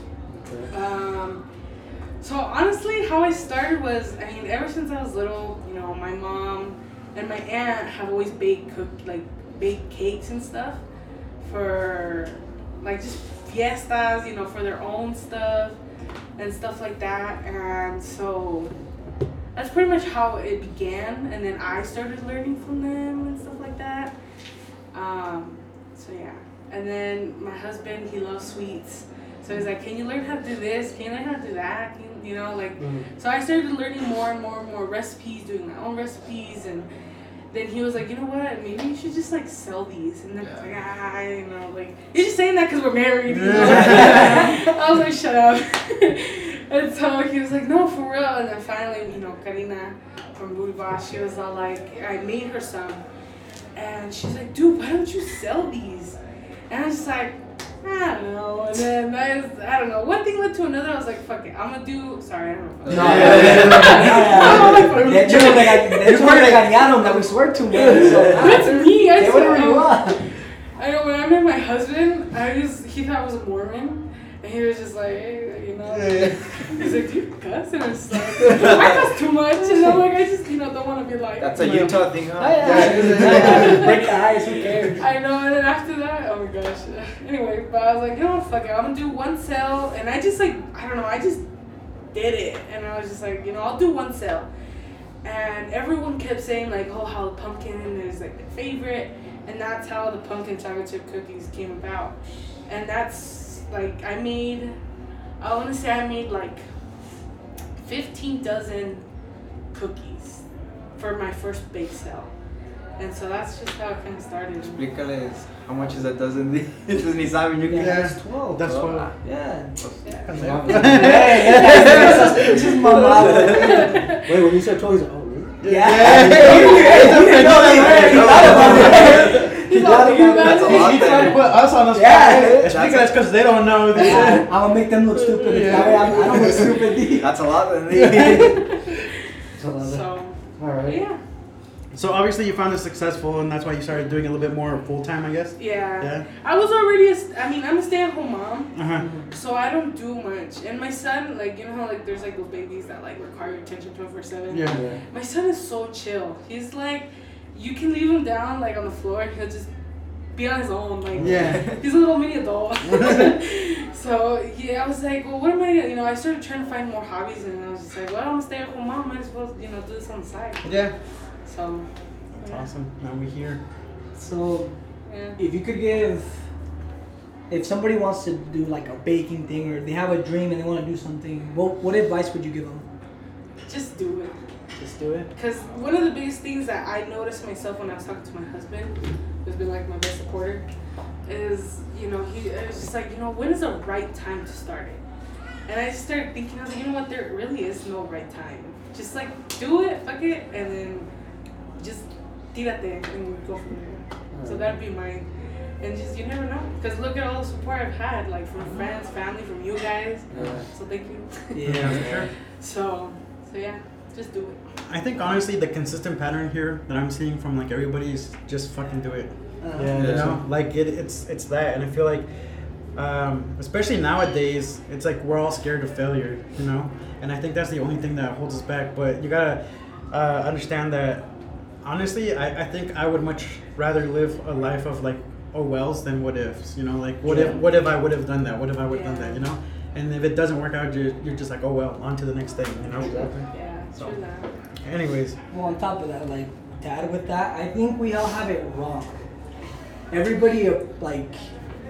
Um, so honestly, how I started was, I mean, ever since I was little, you know, my mom and my aunt have always baked cooked like baked cakes and stuff for like just fiestas, you know, for their own stuff and stuff like that. And so that's pretty much how it began. And then I started learning from them and stuff like that. Um, so yeah. And then my husband, he loves sweets. So he's like, can you learn how to do this? Can you learn how to do that? Can you, you know, like, so I started learning more and more and more recipes, doing my own recipes. And then he was like, you know what? Maybe you should just like sell these. And then I was like, ah, you know, like, you're just saying that because we're married. you know? I was like, shut up. and so he was like, no, for real. And then finally, you know, Karina from Booty Boss, she was all like, I made her some. And she's like, dude, why don't you sell these? And I was just like, I don't know. And then I, was, I don't know. One thing led to another. I was like, fuck it. I'm going to do. Sorry, I don't know. No, De hecho, me rega- de hecho, me regañaron that we swear too much. So, That's me. I say whatever you swear. want. I know when I met my husband, I just he thought I was a Mormon, and he was just like, hey, you know, he's like, do you cuss? And I was like, I cuss too much, and I'm like, I just you know don't want to be like. That's a Utah thing, Oh, huh? Break the ice, who cares? I know, and then after that, oh my gosh. Anyway, but I was like, you know what, fuck it, I'm gonna do one sale, and I just like, I don't know, I just did it, and I was just like, you know, I'll do one sale, and everyone kept saying like, oh, how the pumpkin is like the favorite, and that's how the pumpkin chocolate chip cookies came about, and that's like I made, I want to say I made like 15 dozen cookies for my first bake sale. And so that's just how it kind of started. Explícales how much is a dozen these. Entonces ni saben, you can. Yeah. Twelve. That's Oh, why. Yeah. Hey, Esas pinches mamadas. yeah. Wait, when you said twelve, he's like, oh, really? Yeah. He's all thinking about That's a it. lot. He tried to put us on the spot. Yeah. Explícales because they don't know. This. I'm gonna make them look stupid. Yeah. I, I don't look stupid. That's a lot. then. So, So, all right. yeah. So obviously you found it successful, and that's why you started doing it a little bit more full time, I guess. Yeah. Yeah. I was already, a st- I mean, I'm a stay at home mom, Uh huh. so I don't do much. And my son, like, you know how, like, there's, like, those babies that, like, require your attention 24 7? Yeah. My son is so chill. He's like, you can leave him down, like, on the floor, he'll just be on his own. Like, Yeah. he's a little mini adult. so, yeah, I was like, well, what am I, you know, I started trying to find more hobbies, and I was just like, well, I'm a stay at home mom, might as well, you know, do this on the side. Yeah. So, That's yeah. awesome. Now we here. So yeah. if you could give if somebody wants to do like a baking thing or they have a dream and they want to do something what, what advice would you give them Just do it. just do it Because one of the biggest things that I noticed myself when I was talking to my husband, who's been like my best supporter, is you know he I was just like you know when is the right time to start it, and I just started thinking I was like you know what there really is no right time. Just like do it, fuck it, and then just tirate and go from there. So that'd be mine. And just you never know, because look at all the support I've had, like from Mm-hmm. friends, family, from you guys. So thank you. sure. so so yeah, just do it. I think honestly the consistent pattern here that I'm seeing from like everybody is just fucking do it. yeah. You know, like it, it's it's that, and I feel like, um, especially nowadays, it's like we're all scared of failure, you know, and I think that's the only thing that holds us back. But you gotta uh, understand that. Honestly, I, I think I would much rather live a life of like oh wells than what ifs. You know, like what if what if I would have done that? What if I would have done that? You know, and if it doesn't work out, you're, you're just like oh well, on to the next thing. You know. Yeah, So- true that. Anyways, well on top of that like to add with that i think we all have it wrong everybody uh, like